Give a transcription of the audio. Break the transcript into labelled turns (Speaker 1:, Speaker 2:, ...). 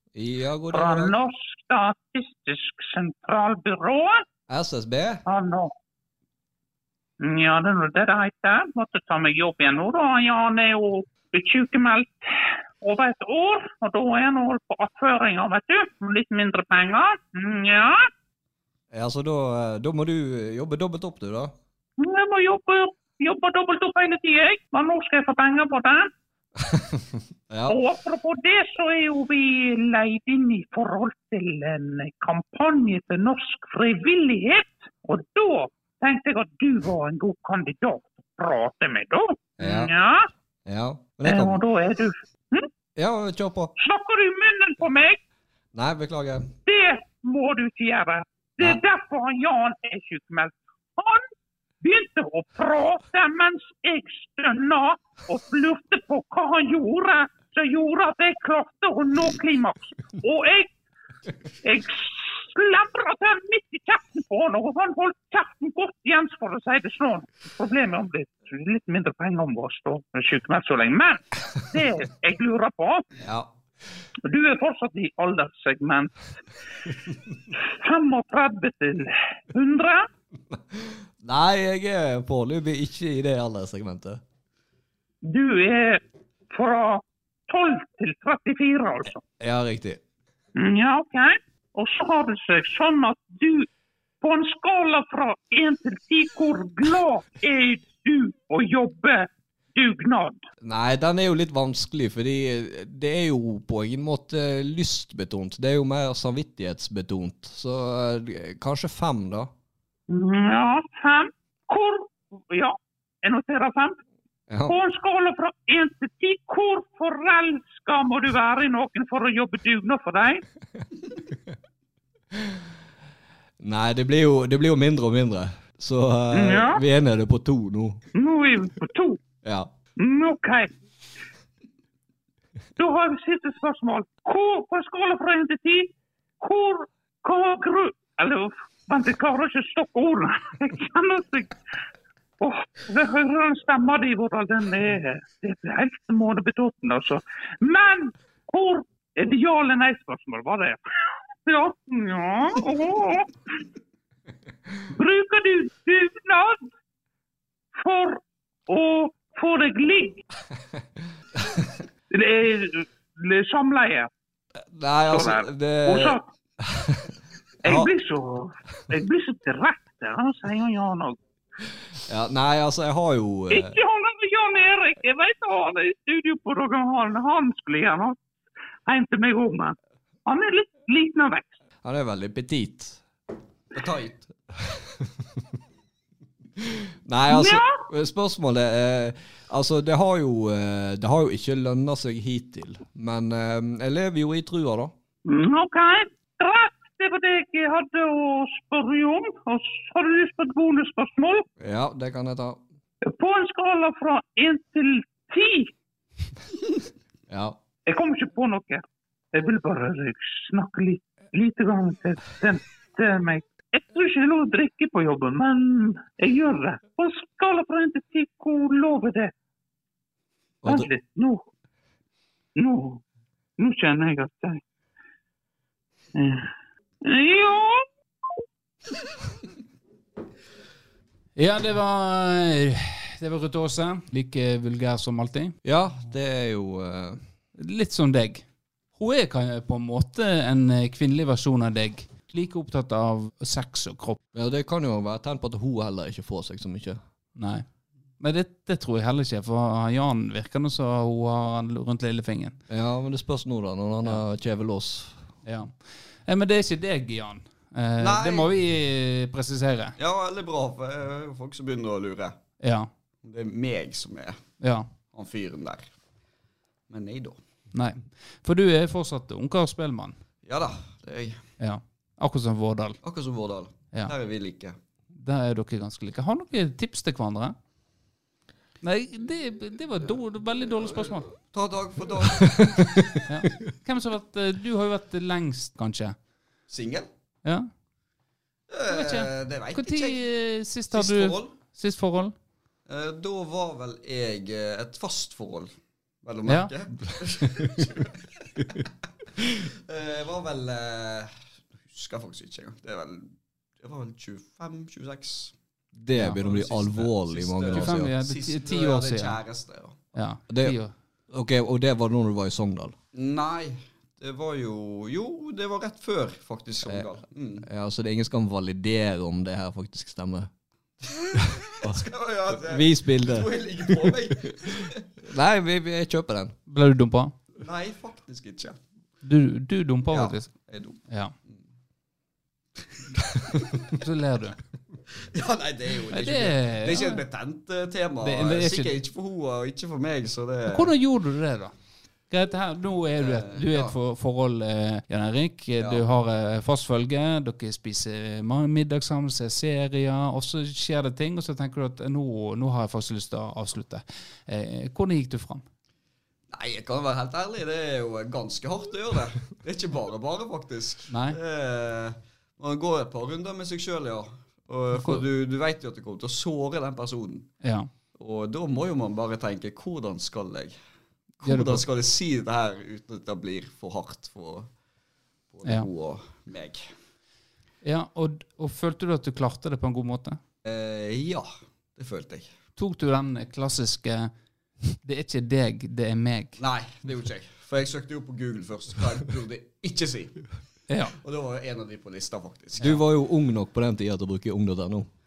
Speaker 1: Ja, god
Speaker 2: fra
Speaker 1: dag. god dag.
Speaker 2: Norsk statistisk sentralbyrå.
Speaker 1: SSB?
Speaker 2: Fra Nor- Ja, det er nå det det heter. Måtte ta meg jobb igjen nå, da. Jan er jo blitt sykemeldt over et år, og da er han holdt på attføringa, vet du. Litt mindre penger. Ja,
Speaker 1: Ja, så da, eh, da må du eh, jobbe dobbelt opp, du, da.
Speaker 2: jeg må jobbe, jobbe dobbelt opp hele tida, jeg. Men nå skal jeg få penger på det.
Speaker 1: Ja.
Speaker 2: Og apropos det, så er jo vi leid inn i forhold til en kampanje for norsk frivillighet. Og da tenkte jeg at du var en god kandidat å prate med, da.
Speaker 1: Ja. ja. Men jeg
Speaker 2: Eh,
Speaker 1: kan
Speaker 2: Og da er du
Speaker 1: Ja, kjør på.
Speaker 2: Snakker du i munnen på meg?
Speaker 1: Nei, beklager.
Speaker 2: Det må du ikke gjøre. Det er
Speaker 1: Nei.
Speaker 2: derfor han Jan er sykemeldt. Han begynte å prate mens jeg stønna og lurte på hva han gjorde som gjorde at jeg klarte å nå klimaks. Og jeg, jeg slemra til midt i kjeften på han, og han holdt kjeften godt igjen, for å si det sånn. Problemet er om det er litt mindre penger om å stå sykemeldt så lenge. Men det jeg lurer på
Speaker 1: Ja.
Speaker 2: du er fortsatt i alderssegment 35 til 100.
Speaker 1: Nei, jeg er foreløpig ikke i det alderssegmentet.
Speaker 2: Du er fra 12 til 34, altså. Mm,
Speaker 1: Ja, riktig.
Speaker 2: Ja, OK. Og så har det seg sånn at du, på en skala fra 1 til 10, hvor glad er du å jobbe dugnad?
Speaker 1: Nei, den er jo litt vanskelig, fordi eh, det er jo på ingen måte lystbetont. Det er jo mer samvittighetsbetont. Så eh, kanskje fem, da.
Speaker 2: Mm, Ja, fem. Hvor Ja, jeg noterer fem.
Speaker 1: Ja.
Speaker 2: På en skala fra 1 til 10, hvor forelska må du være i noen for å jobbe dugnad for deg?
Speaker 1: Nei, det blir, jo, det blir jo mindre og mindre. Så eh,
Speaker 2: Mm, Ja.
Speaker 1: vi er nede på to nå.
Speaker 2: Nå er vi på to.
Speaker 1: Ja.
Speaker 2: Mm, OK. Da har jeg siste spørsmål. Hvor, på en skala fra 1 til 10, hvor hva gru... Eller uff, vent, jeg klarer ikke å stokke ordene. Jeg kjenner seg Åh, jeg hører den stemma di, hvordan den er Det er helt månebetåtende, altså. Men hvor Er det ja eller nei-spørsmål, var det? Ja. ja. åh. Bruker du dugnad for å få deg ligg? Det er- det er eh, Samleie.
Speaker 1: Nei, altså
Speaker 2: Sånn
Speaker 1: det,
Speaker 3: Eh,
Speaker 2: Og så Jeg
Speaker 1: Ja.
Speaker 2: blir så Jeg blir så direkte, han sier Jan òg.
Speaker 1: ja, Nei, altså, jeg har jo eh,
Speaker 2: Ikke han der Jan Erik, jeg vet han er i studio på Rogaland. Han skulle gjerne hjem til meg òg, men han er litt liten av vekst.
Speaker 1: Han er veldig petit. Og tight. Nei, altså Spørsmålet eh, Altså, det har jo eh, Det har jo ikke lønna seg hittil. Men eh, jeg lever jo i trua, da.
Speaker 2: Mm, OK, greit. Det var det jeg hadde å spørre om. Og så har du lyst på et bonusspørsmål?
Speaker 1: Ja, det kan jeg ta.
Speaker 2: På en skala fra én til ti
Speaker 1: Ja.
Speaker 2: Jeg kom ikke på noe. Jeg vil bare snakke litt, lite grann til bestemte meg. Jeg tror ikke det er lov å drikke på jobben, men jeg gjør det. På en skala fra 1 til 10, hvor lov er det?
Speaker 1: Og
Speaker 2: Vent
Speaker 1: dri-
Speaker 2: litt, nå. Nå. Nå kjenner jeg at jeg Eh, Ja,
Speaker 4: Ja, det var eh, Det var Ruth Aase. Like vulgær som alltid.
Speaker 1: ja, det er jo eh,
Speaker 4: Litt som deg. Hun er kan- på en måte en eh, kvinnelig versjon av deg. Like opptatt av sex og kropp.
Speaker 1: ja, Det kan jo være et tegn på at hun heller ikke får seg så mye.
Speaker 4: Nei. Men det, det tror jeg heller ikke, for Jan virker nå som hun har han rundt lillefingeren.
Speaker 1: Ja, men det spørs nå, da, når han har kjevelås.
Speaker 4: Ja. Eh, Men det er ikke deg, Jan. Eh,
Speaker 5: Nei.
Speaker 4: det må vi eh, presisere.
Speaker 5: Ja, veldig bra, for jeg hører jo folk som begynner å lure.
Speaker 4: Ja.
Speaker 5: Det er meg som er
Speaker 4: Ja.
Speaker 5: han fyren der. Men nei da.
Speaker 4: Nei. For du er fortsatt ungkarspelmann.
Speaker 5: Ja da, det er jeg.
Speaker 4: Ja. Akkurat som Vårdal.
Speaker 5: Akkurat som Vårdal.
Speaker 4: Ja.
Speaker 5: Der er vi like.
Speaker 4: Der er dere ganske like. Har dere tips til hverandre? Nei, det, det var et do, veldig dårlig spørsmål.
Speaker 5: Ta dag for dag.
Speaker 4: Ja. Hvem som har vært eh, Du har jo vært lengst, kanskje.
Speaker 5: Singel?
Speaker 4: Ja.
Speaker 5: Eh,
Speaker 4: vet ikke.
Speaker 5: Det veit
Speaker 4: Når
Speaker 5: ikke jeg.
Speaker 4: sist har
Speaker 5: Sist
Speaker 4: du
Speaker 5: forhold?
Speaker 4: Sist forhold?
Speaker 5: Eh, Da var vel jeg eh, et fast forhold, vel å
Speaker 4: Ja.
Speaker 5: merke. Eh, Jeg var vel eh, Husker faktisk ikke engang. Det er vel Jeg var vel 25-26.
Speaker 1: Det begynner å bli
Speaker 5: Siste-
Speaker 1: alvorlig
Speaker 5: siste-
Speaker 1: mange år
Speaker 4: 25,
Speaker 1: siden.
Speaker 4: ja. det er ti- ti år
Speaker 5: Siste jeg hadde
Speaker 4: siden.
Speaker 5: kjæreste, ja.
Speaker 4: Ja.
Speaker 1: Det-
Speaker 4: ti år.
Speaker 1: Ok, Og det var når du var i Sogndal?
Speaker 5: Nei, det var jo Jo, det var rett før, faktisk. Sogndal. Mm.
Speaker 1: Ja, Så det er ingen som kan validere om det her faktisk stemmer?
Speaker 5: Skal jeg ha det?
Speaker 1: Vis bildet.
Speaker 5: Tror jeg ligger på meg.
Speaker 1: Nei, vi, vi, jeg kjøper den.
Speaker 4: Ble du dumpa?
Speaker 5: Nei, faktisk ikke.
Speaker 4: Du, du dumpa
Speaker 5: Ja.
Speaker 4: faktisk.
Speaker 5: Jeg er dum.
Speaker 4: Ja. Så ler du.
Speaker 5: Ja, nei, det er jo det er
Speaker 4: Det,
Speaker 5: ikke, det er ikke et betent eh, tema.
Speaker 4: Det- det er
Speaker 5: Sikkert ikke for henne og ikke for meg, så det
Speaker 4: Hvordan gjorde du det, da? Greit, her, nå er du et, du er
Speaker 5: Eh, Ja.
Speaker 4: et for, forhold, eh, Jan Erik.
Speaker 5: Ja.
Speaker 4: Du har eh, fast følge. Dere spiser eh, ma- middag sammen, ser serier, og så skjer det ting. Og så tenker du at eh, nå, nå har jeg faktisk lyst til å avslutte. Eh, hvordan gikk du fram?
Speaker 5: Nei, jeg kan være helt ærlig, det er jo ganske hardt å gjøre det. Det er ikke bare bare, faktisk.
Speaker 4: Nei?
Speaker 5: Det er- Man går et par runder med seg sjøl, ja. Og, for du, du veit jo at det kommer til å såre den personen.
Speaker 4: Ja.
Speaker 5: Og da må jo man bare tenke hvordan skal jeg
Speaker 4: Gjør det på-
Speaker 5: Hvordan skal jeg si det her uten at det blir for hardt for både
Speaker 4: Ja.
Speaker 5: hun og meg?
Speaker 4: ja og, og følte du at du klarte det på en god måte?
Speaker 5: Eh, ja, det følte jeg.
Speaker 4: Tok du den klassiske 'det er ikke deg, det er meg'?
Speaker 5: Nei, det gjorde ikke jeg. For jeg søkte jo på Google først hva jeg burde ikke si.
Speaker 4: Ja.
Speaker 5: Og da var jo en av de på lista, faktisk.
Speaker 1: Du var jo ung nok på den tida til å bruke ung.no.